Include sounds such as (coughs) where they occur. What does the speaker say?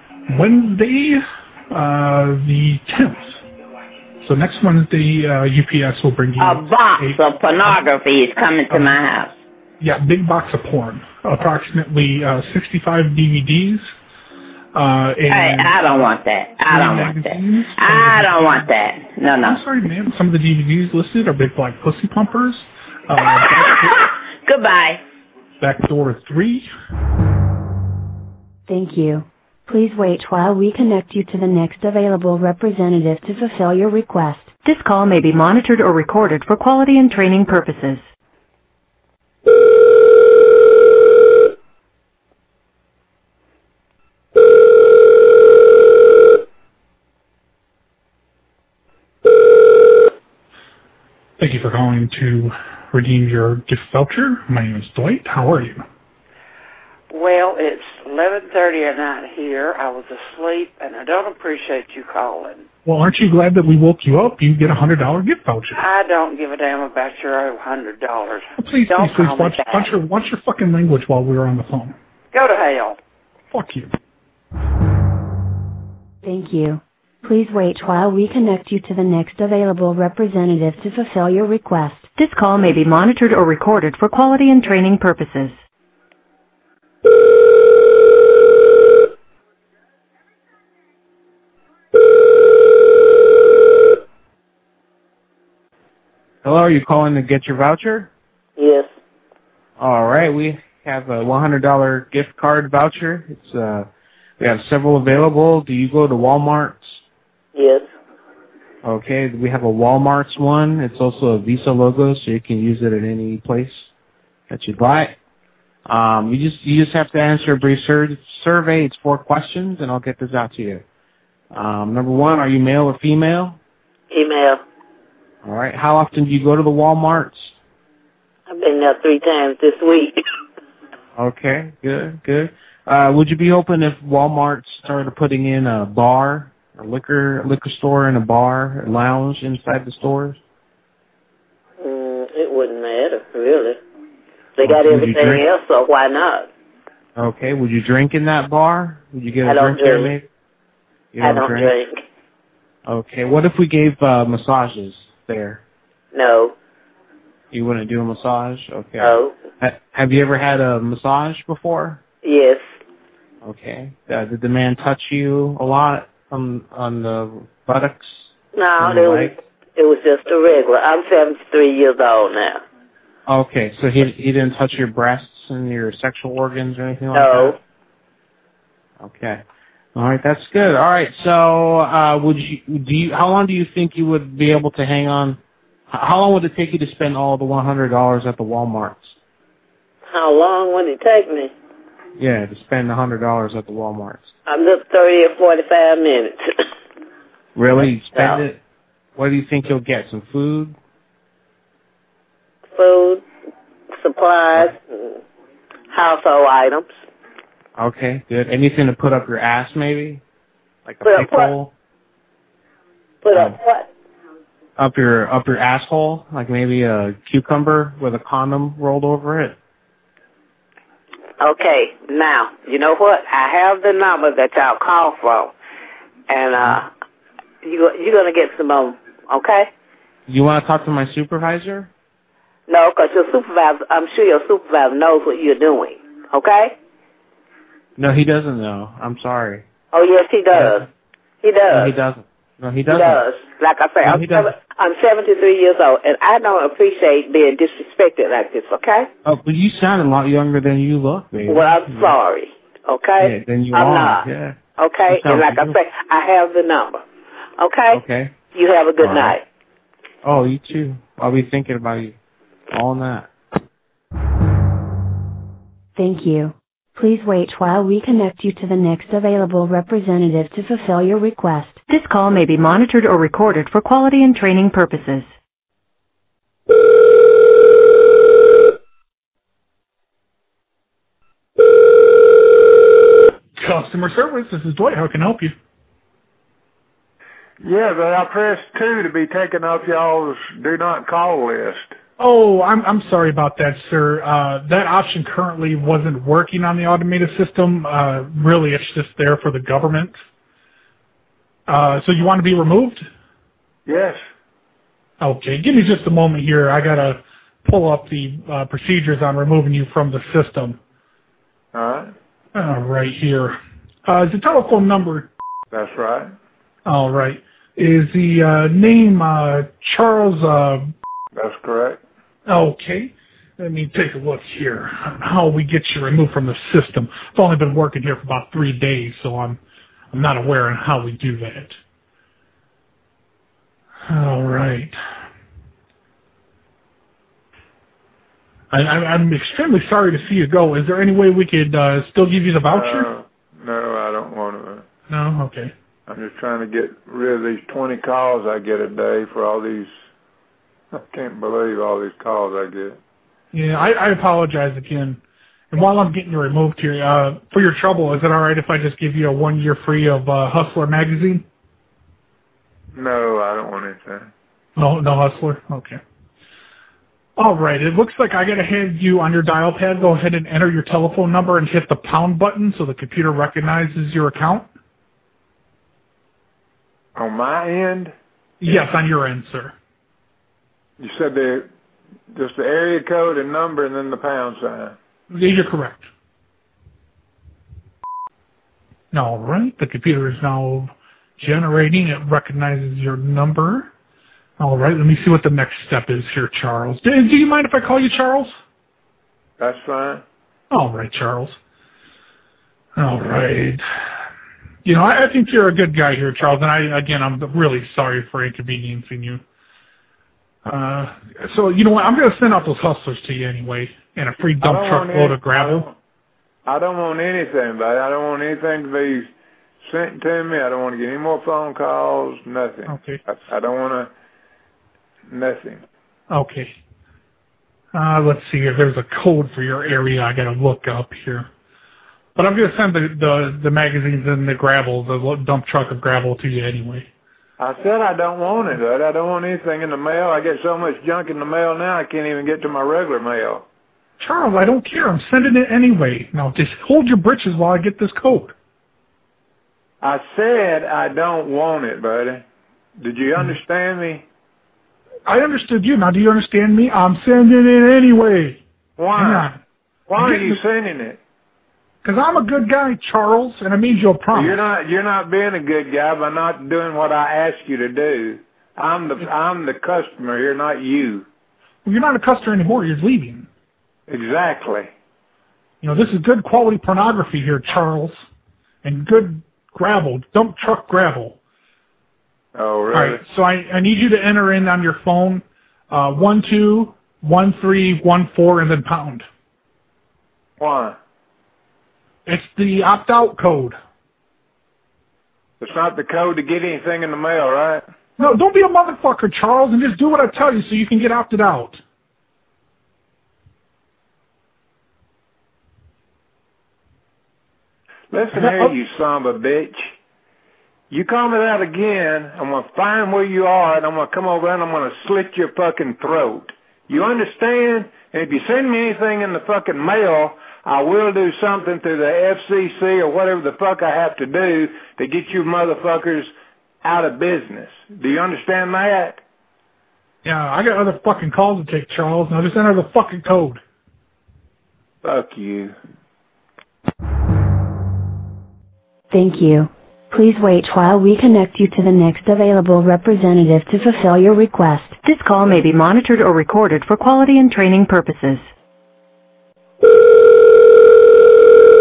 Wednesday, uh, the tenth. So next Wednesday, uh, UPS will bring you A box a- of pornography is coming to my house. yeah, big box of porn, approximately uh, 65 DVDs. Uh, Hey, and I don't want that. I don't want that. I don't want that. No, I'm no. sorry, ma'am. Some of the DVDs listed are Big Black Pussy Pumpers, uh, Back, Goodbye. Backdoor 3, Thank you. Please wait while we connect you to the next available representative to fulfill your request. This call may be monitored or recorded for quality and training purposes. Thank you for calling to redeem your gift voucher. My name is Dwight. How are you? Well, it's 11.30 at night here. I was asleep, and I don't appreciate you calling. Well, aren't you glad that we woke you up? You get a $100 gift voucher. I don't give a damn about your $100. Please, don't please, please, call watch, me back. watch, your, watch your fucking language while we were on the phone. Go to hell. Fuck you. Thank you. Please wait while we connect you to the next available representative to fulfill your request. This call may be monitored or recorded for quality and training purposes. Hello, are you calling to get your voucher? Yes. All right, we have a $100 gift card voucher. It's uh, we have several available. Do you go to Walmart's? Yes. Okay, we have a Walmart's one. It's also a Visa logo, so you can use it at any place that you'd like. Um, you just you just have to answer a brief sur- survey. It's four questions, and I'll get this out to you. Um, number one, are you male or female? Email. All right, how often do you go to the Walmart's? I've been there three times this week. Okay, good, good. Uh, would you be open if Walmart started putting in a bar, a liquor liquor store, and a bar, a lounge inside the stores? Mm, it wouldn't matter, really. They Well, got would you everything drink? else, so why not? Okay, would you drink in that bar? Would you get a I don't drink there, drink. maybe? You I don't drink. Okay, what if we gave uh, massages there? No. You wouldn't do a massage? Okay. No. Ha- have you ever had a massage before? Yes. Okay. Uh, did the man touch you a lot on on the buttocks? No, on it the was, leg? it was just a regular. I'm 73 years old now. Okay, so he he didn't touch your breasts and your sexual organs or anything like No. that. Okay. All right, that's good. All right, so uh, would you do you? How long do you think you would be able to hang on? h- How long would it take you to spend all the one hundred dollars at the WalMarts? How long would it take me? Yeah, to spend the hundred dollars at the WalMarts. I'm up 30 or 45 minutes. (coughs) Really? You spend No. it. What do you think you'll get? Some food? Food, supplies, and household items. Okay, good. Anything to put up your ass, maybe? Like a Put up what? pickle? Put up what? up your up your asshole, like maybe a cucumber with a condom rolled over it. Okay, now, you know what? I have the number that y'all call from. And uh, you, you're going to get some of 'em, okay? You want to talk to my supervisor? No, 'cause your supervisor, I'm sure your supervisor knows what you're doing, okay? No, he doesn't know. I'm sorry. Oh, yes, he does. He No, does. he doesn't. No, he He doesn't. does. Like I say, No, I'm, he doesn't. seven- I'm 73 years old, and I don't appreciate being disrespected like this, okay? Oh, but you sound a lot younger than you look, baby. Well, I'm sorry, okay? Yeah, than you I'm are. not, Yeah. okay? That And sounds like I good. say, I have the number, okay? Okay. You have a good All night. right. Oh, you too. I'll be thinking about you all night. Thank you. Please wait while we connect you to the next available representative to fulfill your request. This call may be monitored or recorded for quality and training purposes. Customer service, this is Dwight. How can I help you? Yeah, but I pressed two to be taken off y'all's do not call list. Oh, I'm I'm sorry about that, sir. Uh, that option currently wasn't working on the automated system. Uh, really, it's just there for the government. Uh, so you want to be removed? Yes. Okay, give me just a moment here. I gotta pull up the uh, procedures on removing you from the system. All right. All right, here uh, is the telephone number. That's right. All right, is the uh, name uh, Charles? Uh, That's correct. Okay. Let me take a look here on how we get you removed from the system. I've only been working here for about three days, so I'm I'm not aware on how we do that. All right. I, I, I'm extremely sorry to see you go. Is there any way we could uh, still give you the voucher? Uh, no, I don't want to. no. Okay. I'm just trying to get rid of these 20 calls I get a day for all these. I can't believe all these calls I get. Yeah, I, I apologize again. And while I'm getting you removed here, uh, for your trouble, is it all right if I just give you a one year free of uh, Hustler magazine? No, I don't want anything. No, no hustler. Okay. All right. It looks like I gotta have you on your dial pad. Go ahead and enter your telephone number and hit the pound button so the computer recognizes your account. On my end, Yes, on your end, sir. you said the just the area code and number and then the pound sign. Yeah, You're correct. All right. The computer is now generating. It recognizes your number. All right. Let me see what the next step is here, Charles. Do, do you mind if I call you Charles? That's fine. All right, Charles. All right. You know, I, I think you're a good guy here, Charles, and I again, I'm really sorry for inconveniencing you. Uh, so you know what? I'm gonna send out those hustlers to you anyway, and a free dump I don't truck want load any- of gravel. I don't want anything, but I don't want anything to be sent to me. I don't want to get any more phone calls, nothing. Okay. I, I don't want to, nothing. Okay. Uh, let's see here. There's a code for your area. I gotta look up here. But I'm gonna send the the, the magazines and the gravel, the lo- dump truck of gravel to you anyway. I said I don't want it, but I don't want anything in the mail. I get so much junk in the mail now I can't even get to my regular mail. Charles, I don't care. I'm sending it anyway. Now just hold your britches while I get this code. I said I don't want it, buddy. Did you understand me? I understood you. Now do you understand me? I'm sending it anyway. Hang Why? on. Why are you sending it? Because I'm a good guy, Charles, and it means you'll promise. You're not you're not being a good guy by not doing what I asked you to do. I'm the I'm the customer here, not you. You're not a customer anymore. You're leaving. Exactly. You know, this is good quality pornography here, Charles. And good gravel, dump truck gravel. Oh, All really? right, so I, I need you to enter in on your phone uh, 1, 2, 1, 3, 1, 4, and then pound. Why? It's the opt-out code. It's not the code to get anything in the mail, right? No, don't be a motherfucker, Charles, and just do what I tell you so you can get opted out. Listen No. here, you son of a bitch. You call me that again, I'm gonna find where you are, and I'm gonna come over and I'm gonna slit your fucking throat. You understand? And if you send me anything in the fucking mail, I will do something to the FCC or whatever the fuck I have to do to get you motherfuckers out of business. Do you understand that? Yeah, I got other fucking calls to take, Charles. Now just enter the fucking code. Fuck you. Thank you. Please wait while we connect you to the next available representative to fulfill your request. This call may be monitored or recorded for quality and training purposes.